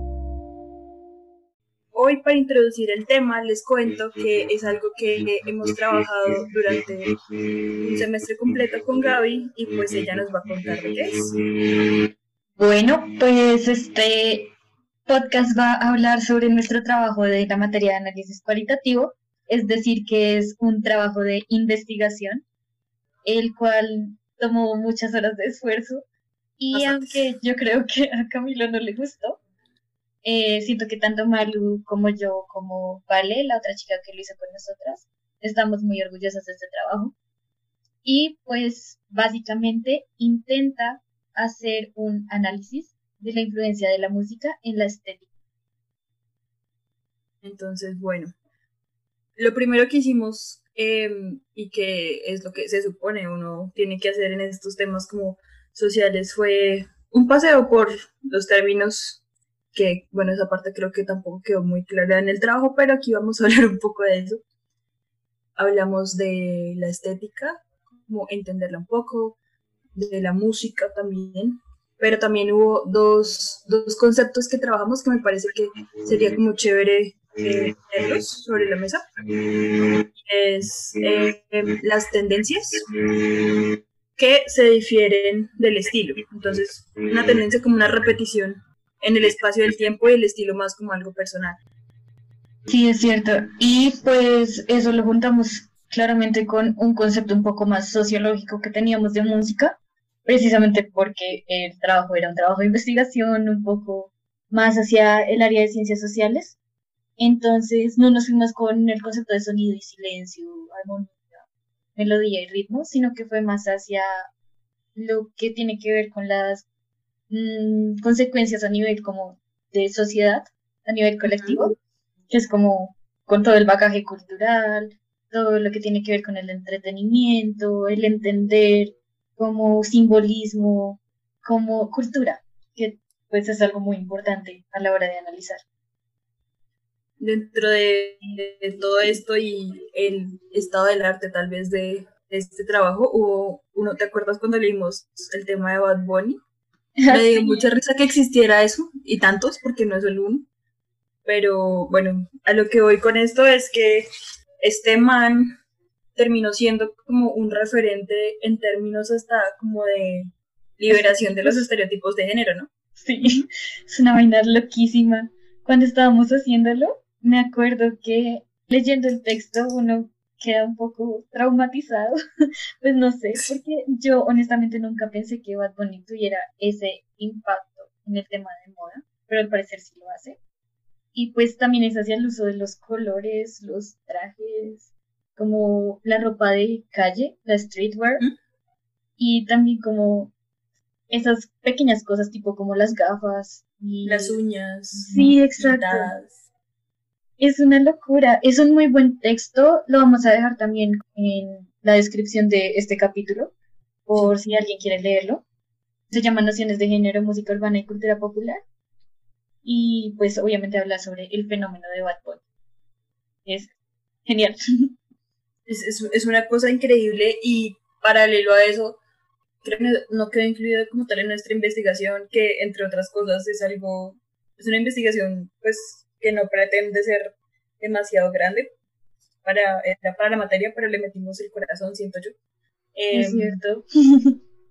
Hoy para introducir el tema les cuento que es algo que hemos trabajado durante un semestre completo con Gaby y pues ella nos va a contar de qué es. Bueno, pues este podcast va a hablar sobre nuestro trabajo de la materia de análisis cualitativo, es decir, que es un trabajo de investigación, el cual tomó muchas horas de esfuerzo y aunque yo creo que a Camilo no le gustó, eh, siento que tanto Malu como yo, como Vale, la otra chica que lo hizo con nosotras, estamos muy orgullosas de este trabajo. Y pues básicamente intenta hacer un análisis de la influencia de la música en la estética. Entonces, bueno, lo primero que hicimos em, y que es lo que se supone uno tiene que hacer en estos temas como sociales fue un paseo por los términos que bueno, esa parte creo que tampoco quedó muy clara en el trabajo, pero aquí vamos a hablar un poco de eso. Hablamos de la estética, como entenderla un poco, de la música también, pero también hubo dos, dos conceptos que trabajamos que me parece que sería como chévere eh, tenerlos sobre la mesa. Es eh, las tendencias que se difieren del estilo. Entonces, una tendencia como una repetición en el espacio del tiempo y el estilo más como algo personal. Sí, es cierto. Y pues eso lo juntamos claramente con un concepto un poco más sociológico que teníamos de música, precisamente porque el trabajo era un trabajo de investigación, un poco más hacia el área de ciencias sociales. Entonces no nos fuimos con el concepto de sonido y silencio, armonía, melodía y ritmo, sino que fue más hacia lo que tiene que ver con las Mm, consecuencias a nivel como de sociedad, a nivel colectivo, que es como con todo el bagaje cultural, todo lo que tiene que ver con el entretenimiento, el entender como simbolismo, como cultura, que pues es algo muy importante a la hora de analizar. Dentro de, todo esto y el estado del arte tal vez de este trabajo, hubo uno, ¿te acuerdas cuando leímos el tema de Bad Bunny? Me dio mucha risa que existiera eso, y tantos, porque no es el uno. Pero bueno, a lo que voy con esto es que este man terminó siendo como un referente en términos hasta como de liberación de los estereotipos de género, ¿no? Sí, es una vaina loquísima. Cuando estábamos haciéndolo, me acuerdo que leyendo el texto uno queda un poco traumatizado, pues no sé, porque yo honestamente nunca pensé que Bad Bunny tuviera ese impacto en el tema de moda, pero al parecer sí lo hace. Y pues también es hacia el uso de los colores, los trajes, como la ropa de calle, la streetwear, y también como esas pequeñas cosas tipo como las gafas y las uñas. Sí, exacto. Es una locura, es un muy buen texto, lo vamos a dejar también en la descripción de este capítulo, por si alguien quiere leerlo. Se llama Nociones de Género, Música Urbana y Cultura Popular. Y pues obviamente habla sobre el fenómeno de Bad Bunny. Es genial. Es, es, una cosa increíble y paralelo a eso, creo que no quedó incluido como tal en nuestra investigación, que entre otras cosas es algo, es una investigación pues que no pretende ser demasiado grande para, eh, para la materia, pero le metimos el corazón, siento yo. es em, cierto.